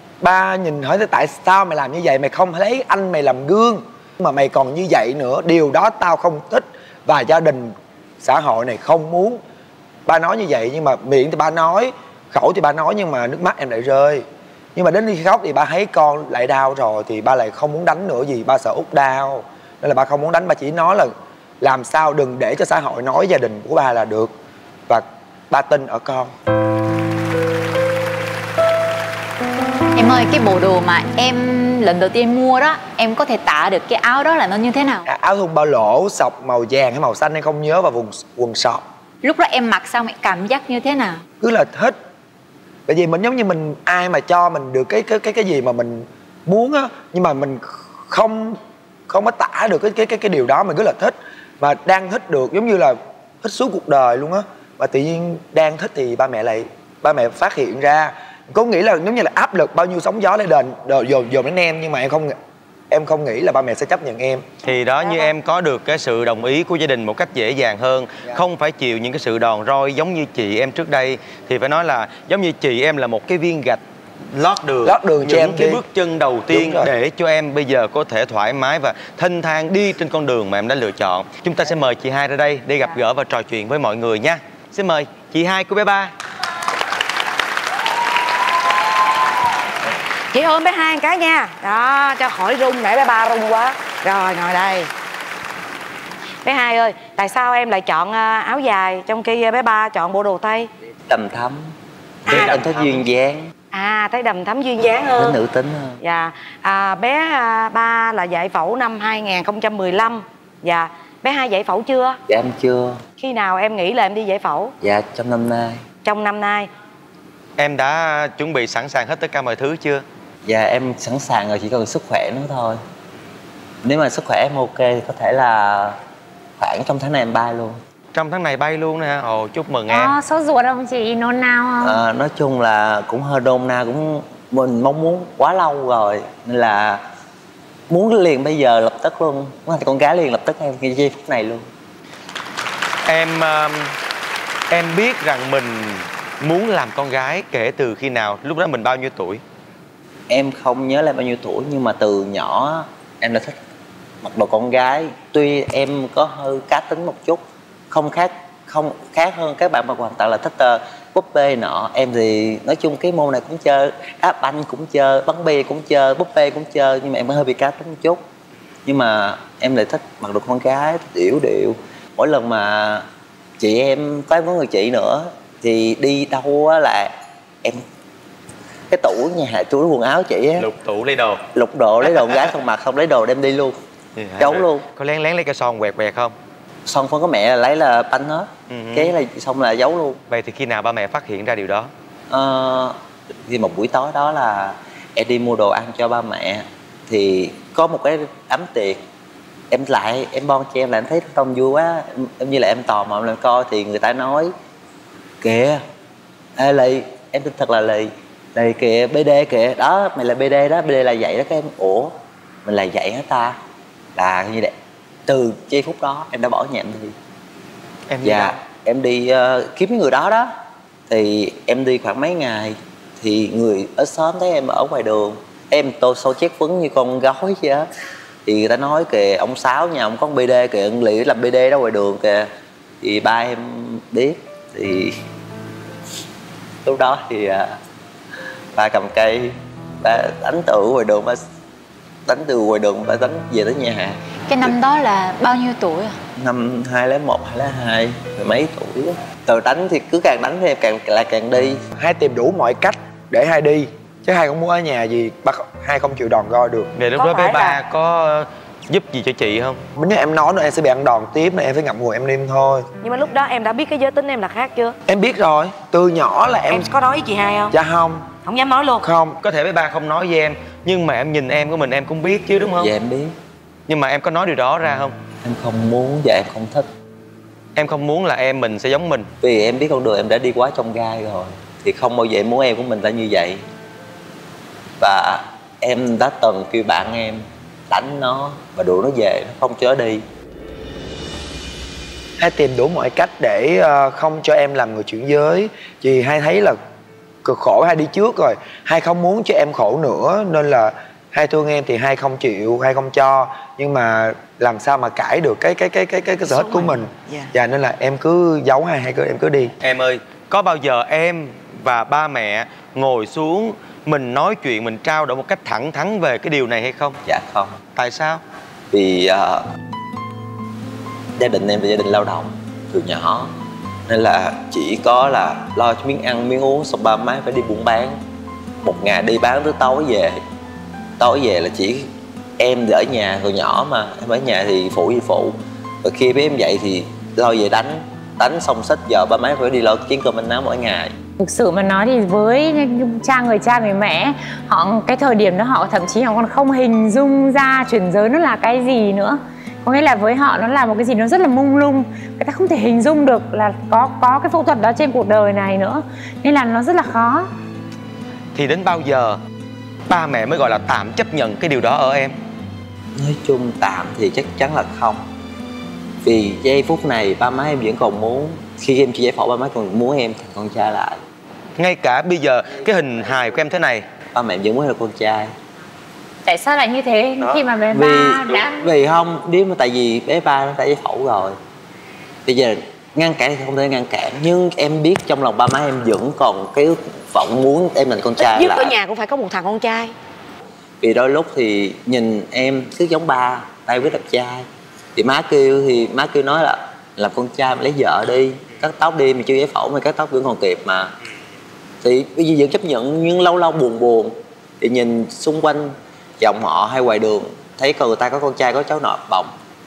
ba nhìn hỏi tại sao mày làm như vậy? Mày không lấy anh mày làm gương. Mà mày còn như vậy nữa, điều đó tao không thích. Và gia đình, xã hội này không muốn. Ba nói như vậy nhưng mà miệng thì ba nói, khẩu thì ba nói nhưng mà nước mắt em lại rơi. Nhưng mà đến khi khóc thì ba thấy con lại đau rồi thì ba lại không muốn đánh nữa gì ba sợ út đau. Nên là ba không muốn đánh, ba chỉ nói là làm sao đừng để cho xã hội nói gia đình của ba là được. Và ba tin ở con. Ơi, cái bộ đồ mà em lần đầu tiên mua đó Em có thể tả được cái áo đó là nó như thế nào? À, áo thun bao lỗ sọc màu vàng hay màu xanh em không nhớ và quần quần sọt Lúc đó em mặc xong em cảm giác như thế nào? Cứ là thích. Tại vì mình giống như mình ai mà cho mình được cái cái cái cái gì mà mình muốn á nhưng mà mình không không có tả được cái cái cái cái điều đó mình cứ là thích. Mà đang thích được giống như là thích suốt cuộc đời luôn á. Và tự nhiên đang thích thì ba mẹ lại ba mẹ phát hiện ra có nghĩ là giống như là áp lực bao nhiêu sóng gió lên đền dồn dồn đến em nhưng mà em không em không nghĩ là ba mẹ sẽ chấp nhận em. Thì đó như em có được cái sự đồng ý của gia đình một cách dễ dàng hơn Dạ. Không phải chịu những cái sự đòn roi giống như chị em trước đây Thì phải nói là giống như chị em là một cái viên gạch lót đường Lót đường cho những em cái đi. bước chân đầu tiên để cho em bây giờ có thể thoải mái và thanh thang đi trên con đường mà em đã lựa chọn. Chúng ta sẽ mời chị hai ra đây để gặp gỡ và trò chuyện với mọi người nha. Xin mời chị hai của bé ba chị ôm bé hai cái nha. Đó cho khỏi rung nãy bé ba rung quá. Rồi ngồi đây. Bé hai ơi tại sao em lại chọn à, áo dài trong khi bé ba chọn bộ đồ tây? Đầm thắm. À, em thích duyên dáng. À thấy đầm thắm duyên dáng hơn. Nữ tính hơn. Dạ. À, bé à, ba là dạy phẫu năm 2015 dạ. Bé hai dạy phẫu chưa? Dạ em chưa. Khi nào em nghĩ là em đi dạy phẫu? Dạ trong năm nay. Trong năm nay. Em đã chuẩn bị sẵn sàng hết tất cả mọi thứ chưa? Dạ em sẵn sàng rồi chỉ cần sức khỏe nữa thôi nếu mà sức khỏe em ok thì có thể là khoảng trong tháng này em bay luôn Trong tháng này bay luôn nè? Ồ chúc mừng em Có sốt ruột không chị? Nôn nao không? à, nói chung là cũng hơi đôn na cũng mình mong muốn quá lâu rồi nên là muốn liền bây giờ lập tức luôn con gái liền lập tức em ngay giây phút này luôn Em um, em biết rằng mình muốn làm con gái kể từ khi nào? Lúc đó mình bao nhiêu tuổi? Em không nhớ là bao nhiêu tuổi nhưng mà từ nhỏ em đã thích mặc đồ con gái. Tuy em có hơi cá tính một chút không khác không khác hơn các bạn mà hoàn toàn là thích uh, búp bê nọ. Em thì nói chung cái môn này cũng chơi áp banh cũng chơi bắn bi cũng chơi búp bê cũng chơi nhưng mà em hơi bị cá tính một chút. Nhưng mà em lại thích mặc đồ con gái thích điệu điệu. Mỗi lần mà chị em có em có người chị nữa thì đi đâu á là em cái tủ nhà túi quần áo chị á Lục tủ lấy đồ lục đồ lấy đồ gái không mặc không lấy đồ đem đi luôn Ừ, Giấu rồi. luôn. Có lén lén lấy cái son quẹt quẹt không? xong phân có mẹ là lấy là banh hết Ừ. cái là xong là giấu luôn Vậy thì khi nào ba mẹ phát hiện ra điều đó? Ờ, thì một buổi tối đó là em đi mua đồ ăn cho ba mẹ thì có một cái ấm tiệc em lại em bon cho em là em thấy tông vui quá em, em như là em tò mò em coi thì người ta nói kìa ê lì em tin thật là lì lì kìa bd kìa. Đó mày là bd đó. Bd là vậy đó cái. Em ủa mình là vậy hả ta? Là như vậy từ giây phút đó em đã bỏ nhà em đi. Em dạ nào? em đi ờ, kiếm cái người đó đó. Thì em đi khoảng mấy ngày thì người ở xóm thấy em ở ngoài đường. Em tô sâu chét phấn như con gói vậy á. Thì người ta nói kìa ông sáu nhà ông có con bd kìa ông lì làm bd đó ngoài đường kìa. Thì ba em biết thì lúc đó thì à, ba cầm cây ba đánh từ ngoài đường ba đánh từ ngoài đường ba đánh về tới nhà. Cái năm đó là bao nhiêu tuổi à? năm hai lấy một hai lấy hai mười mấy tuổi. Á. từ đánh thì cứ càng đánh thì em càng lại càng đi. Hai tìm đủ mọi cách để hai đi chứ hai không muốn ở nhà gì ba không- hai không chịu đòn roi được. Vậy lúc Có đó bé ba là- có giúp gì cho chị không? nếu em nói nữa em sẽ bị ăn đòn tiếp nên em phải ngậm ngùi em im thôi. Nhưng mà lúc đó em đã biết cái giới tính em là khác chưa? Em biết rồi từ nhỏ là em, em có nói với chị hai không? Dạ không không dám nói luôn. Không Có thể bé ba không nói với em Nhưng mà em nhìn em của mình em cũng biết chứ đúng không? dạ em biết. Nhưng mà em có nói điều đó ra không? em không muốn và em không thích. Em không muốn là em mình sẽ giống mình. Vì em biết con đường em đã đi quá trong gai rồi thì không bao giờ em muốn em của mình là như vậy. Và em đã từng kêu bạn em đánh nó và đuổi nó về nó không cho nó đi. Hai tìm đủ mọi cách để ờ, không cho em làm người chuyển giới. Vì hai thấy là cực khổ hai đi trước rồi hai không muốn cho em khổ nữa nên là hai thương em thì hai không chịu hai không cho nhưng mà làm sao mà cãi được cái cái cái cái cái, cái sở thích của mình Dạ. dạ nên là em cứ giấu hai hai cứ em cứ đi Em ơi, có bao giờ em và ba mẹ ngồi xuống Mình nói chuyện, mình trao đổi một cách thẳng thắn về cái điều này hay không? dạ không Tại sao? vì ờ, gia đình em là gia đình lao động từ nhỏ nên là chỉ có là lo cho miếng ăn, miếng uống, xong ba má phải đi buôn bán. Một ngày đi bán tới tối về. Tối về là chỉ em thì ở nhà còn nhỏ mà. Em ở nhà thì phụ gì phụ. Rồi khi bé em dậy thì lo về đánh. Đánh xong sách giờ ba má phải đi lo kiếm cơm ăn áo mỗi ngày. Thực sự mà nói thì với cha người cha người mẹ, họ cái thời điểm đó họ thậm chí họ còn không hình dung ra chuyển giới nó là cái gì nữa có nghĩa là với họ nó là một cái gì nó rất là mông lung. Người ta không thể hình dung được là có có cái phẫu thuật đó trên cuộc đời này nữa. Nên là nó rất là khó. Thì đến bao giờ ba mẹ mới gọi là tạm chấp nhận cái điều đó ở em? nói chung tạm thì chắc chắn là không. Vì giây phút này ba má em vẫn còn muốn khi em chỉ giải phẫu ba má còn muốn em thành con trai lại. Ngay cả bây giờ cái hình hài của em thế này ba mẹ vẫn muốn là con trai tại sao lại như thế đó. khi mà bé vì, ba đã vì không nếu mà tại vì bé ba nó đã giải phẫu rồi bây giờ ngăn cản thì không thể ngăn cản nhưng em biết trong lòng ba má em vẫn còn cái vọng muốn em thành con trai Ít nhất là ở nhà cũng phải có một thằng con trai. Vì đôi lúc thì nhìn em cứ giống ba tay với đẹp trai thì má kêu thì má kêu nói là làm con trai mà lấy vợ đi cắt tóc đi mà chưa giải phẫu mà cắt tóc vẫn còn kịp mà. Thì bây giờ vẫn chấp nhận nhưng lâu lâu buồn buồn thì nhìn xung quanh dòng họ hay ngoài đường. Thấy người ta có con trai, có cháu nội bồng.